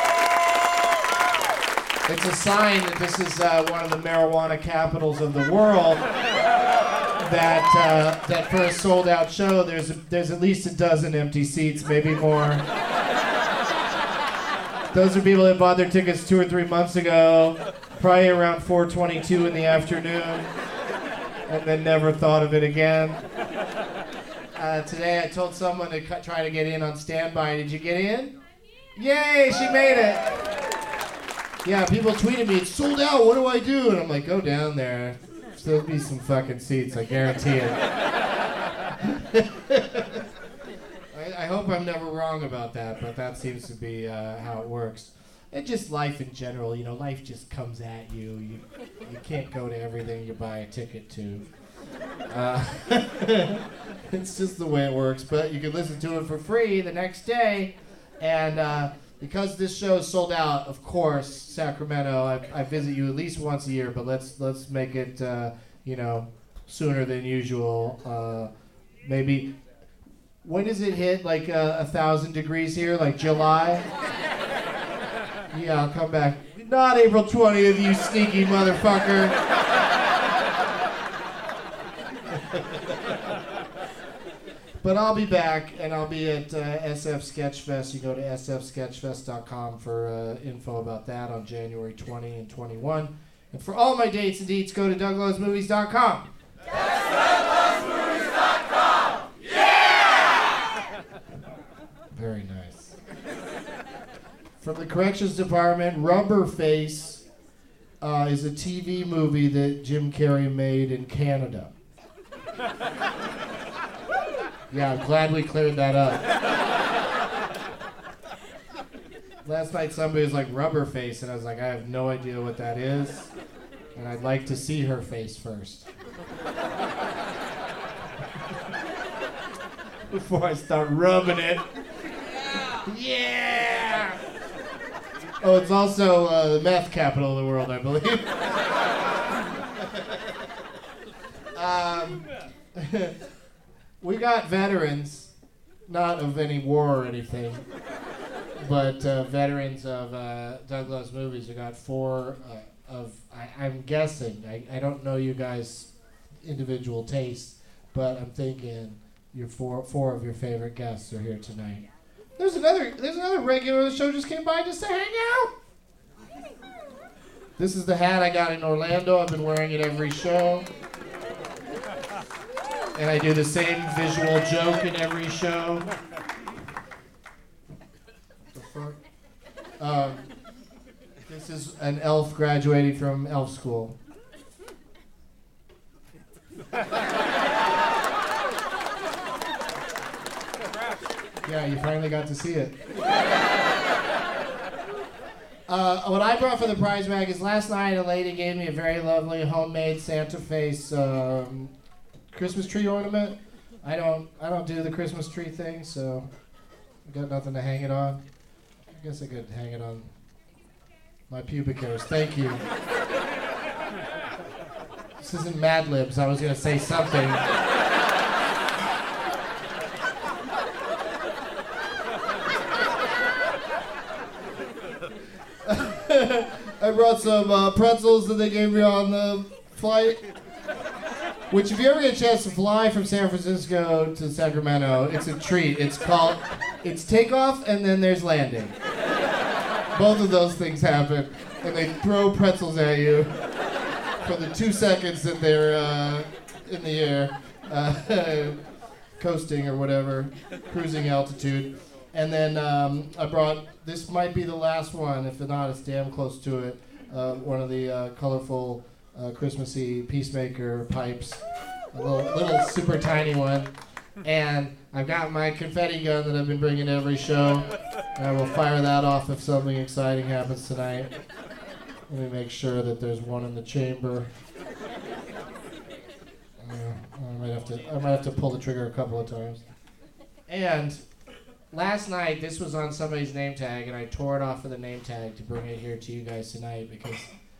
It's a sign that this is uh, one of the marijuana capitals of the world that uh, that for a sold out show, there's there's at least a dozen empty seats, maybe more. Those are people that bought their tickets two or three months ago, probably around 4:22 in the afternoon, and then never thought of it again. Uh, today, I told someone to cut, try to get in on standby. Did you get in? Yay! She made it. Yeah, people tweeted me, it's sold out, what do I do? And I'm like, go down there. There'll be some fucking seats, I guarantee it. I, I hope I'm never wrong about that, but that seems to be uh, how it works. And just life in general, you know, life just comes at you. You, you can't go to everything you buy a ticket to. Uh, it's just the way it works, but you can listen to it for free the next day. And uh, because this show is sold out, of course, Sacramento, I, I visit you at least once a year. But let's let's make it uh, you know sooner than usual. Uh, maybe when does it hit like uh, a thousand degrees here? Like July? yeah, I'll come back. Not April twentieth, you sneaky motherfucker. But I'll be back, and I'll be at uh, SF Sketchfest. You go to sfsketchfest.com for uh, info about that on January 20 and 21. And for all my dates and deets, go to douglasmovies.com. That's douglasmovies.com. Very nice. From the corrections department, Rubber Face uh, is a TV movie that Jim Carrey made in Canada. yeah, I'm glad we cleared that up. Last night somebody was like Rubber Face, and I was like, I have no idea what that is, and I'd like to see her face first. before I start rubbing it. Yeah. Oh, it's also uh, the meth capital of the world, I believe. um, we got veterans, not of any war or anything, but uh, veterans of uh, Douglas movies. We got four uh, of, I, I'm guessing, I, I don't know you guys' individual tastes, but I'm thinking your four four of your favorite guests are here tonight. There's another there's another regular of the show just came by just to hang out. This is the hat I got in Orlando. I've been wearing it every show. And I do the same visual joke in every show. The fuck? Um, this is an elf graduating from elf school. Yeah, you finally got to see it. Uh, what I brought for the prize bag is last night a lady gave me a very lovely homemade Santa face um, Christmas tree ornament. I don't I don't do the Christmas tree thing, so I got nothing to hang it on. I guess I could hang it on my pubic hairs. Thank you. this isn't Mad Libs. I was gonna say something. I brought some uh, pretzels that they gave me on the flight. Which, if you ever get a chance to fly from San Francisco to Sacramento, it's a treat. It's called, it's takeoff and then there's landing. Both of those things happen, and they throw pretzels at you for the two seconds that they're uh, in the air, uh, coasting or whatever, cruising altitude. And then um, I brought this might be the last one. If not, it's damn close to it. Uh, one of the uh, colorful uh, Christmassy peacemaker pipes, a little, little super tiny one. And I've got my confetti gun that I've been bringing to every show. And I will fire that off if something exciting happens tonight. Let me make sure that there's one in the chamber. Uh, I might have to. I might have to pull the trigger a couple of times. And last night this was on somebody's name tag and I tore it off of the name tag to bring it here to you guys tonight because